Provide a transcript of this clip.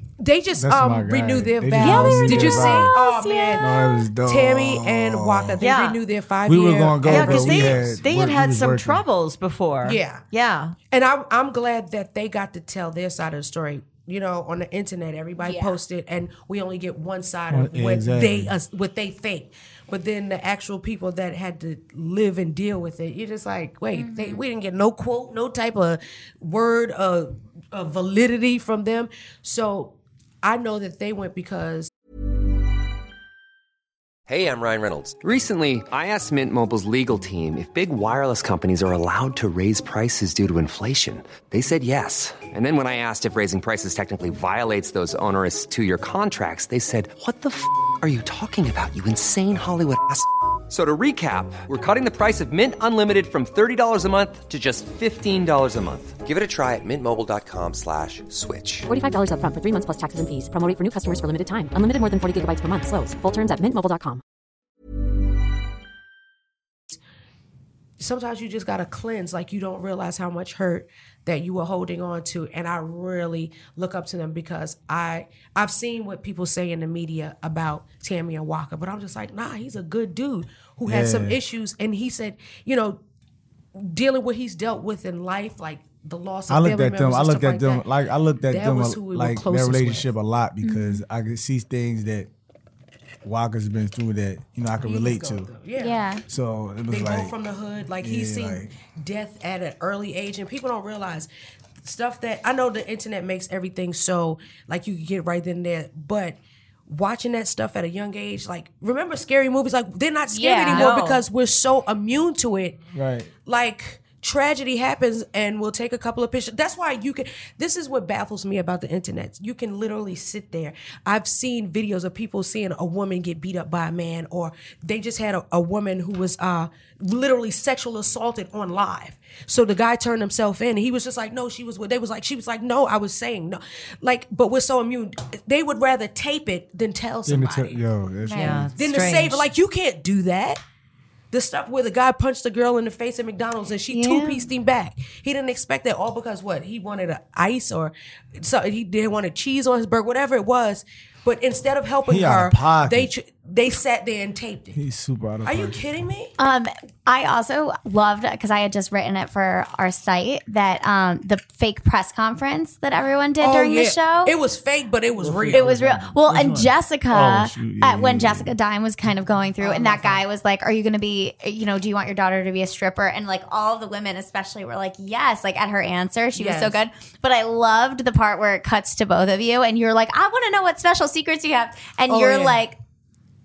they just That's my um guy. renew their They just vows? renewed did their you see? Oh vows, man. Oh, it was dope. Tammy and Waka, they Yeah. renewed their five We year were gonna go, Yeah, but because Oh, we they had they work- had we had was some working. troubles before. Yeah. yeah. And I'm I'm glad that they got to tell their side of the story. You know, on the internet, everybody Yeah. posted, and we only get one side of Well, what exactly. they us what they think. But then the actual people that had to live and deal with it, you're just like, wait, they, we didn't get no quote, no type of word of, of validity from them. So I know that they went because Hey, I'm Ryan Reynolds. Recently, I asked Mint Mobile's legal team if big wireless companies are allowed to raise prices due to inflation. They said yes. And then when I asked if raising prices technically violates those onerous two year contracts, they said, What the f are you talking about, you insane Hollywood ass? f- So to recap, we're cutting the price of Mint Unlimited from $30 a month to just $15 a month. Give it a try at mintmobile.com slash switch. $45 upfront for three months plus taxes and fees. Promoting for new customers for limited time. Unlimited more than 40 gigabytes per month. Slows. Full terms at mintmobile.com. sometimes you just gotta cleanse. Like you don't realize how much hurt that you were holding on to. And I really look up to them because I I've seen what people say in the media about Tammy and Walker, but I'm just like, nah, he's a good dude who had some issues. And he said, you know, dealing with he's dealt with in life, like the loss of I looked family at them. members I and looked stuff at them. that. Like I looked at That them. was a- who we were Mm-hmm. like their closest with. relationship a lot because I could see things that Walker's been through that you know I can relate to. Yeah. Yeah. So it was They like go from the hood. Like he's Yeah, seen like- death at an early age, and people don't realize stuff that I know the internet makes everything so like you can get right then and there, but. Watching that stuff at a young age, like remember scary movies, like they're not scary Yeah. anymore No. because we're so immune to it. Right. Like tragedy happens and we'll take a couple of pictures. That's why you can this is what baffles me about the internet. You can literally sit there. I've seen videos of people seeing a woman get beat up by a man or they just had a, a woman who was uh literally sexual assaulted on live. So the guy turned himself in and he was just like, no, she was with they was like, she was like, no, I was saying no. Like, but we're so immune. They would rather tape it than tell Then somebody. the te- yo, that's Yeah. Then to Strange. save it. Like you can't do that. The stuff where the guy punched the girl in the face at McDonald's and she two pieced him back. He didn't expect that all because what he wanted a ice or so he didn't want a cheese on his burger, whatever it was. But instead of helping He out her, of pocket. they tr- they sat there and taped it. he's super out of. Are you pocket. kidding me? Um, I also loved because I had just written it for our site that um, the fake press conference that everyone did during the show. Oh, it was fake, but it was real. It was real. Well, and Jessica, Oh, shoot. Yeah, uh, yeah, when yeah. Jessica Dime was kind of going through, and that guy was like, "Are you going to be? You know, do you want your daughter to be a stripper?" And like all the women, especially, were like, "Yes!" Like at her answer, she was so Yes. good. But I loved the part where it cuts to both of you, and you're like, "I want to know what special secrets you have," and Oh, you're yeah. like.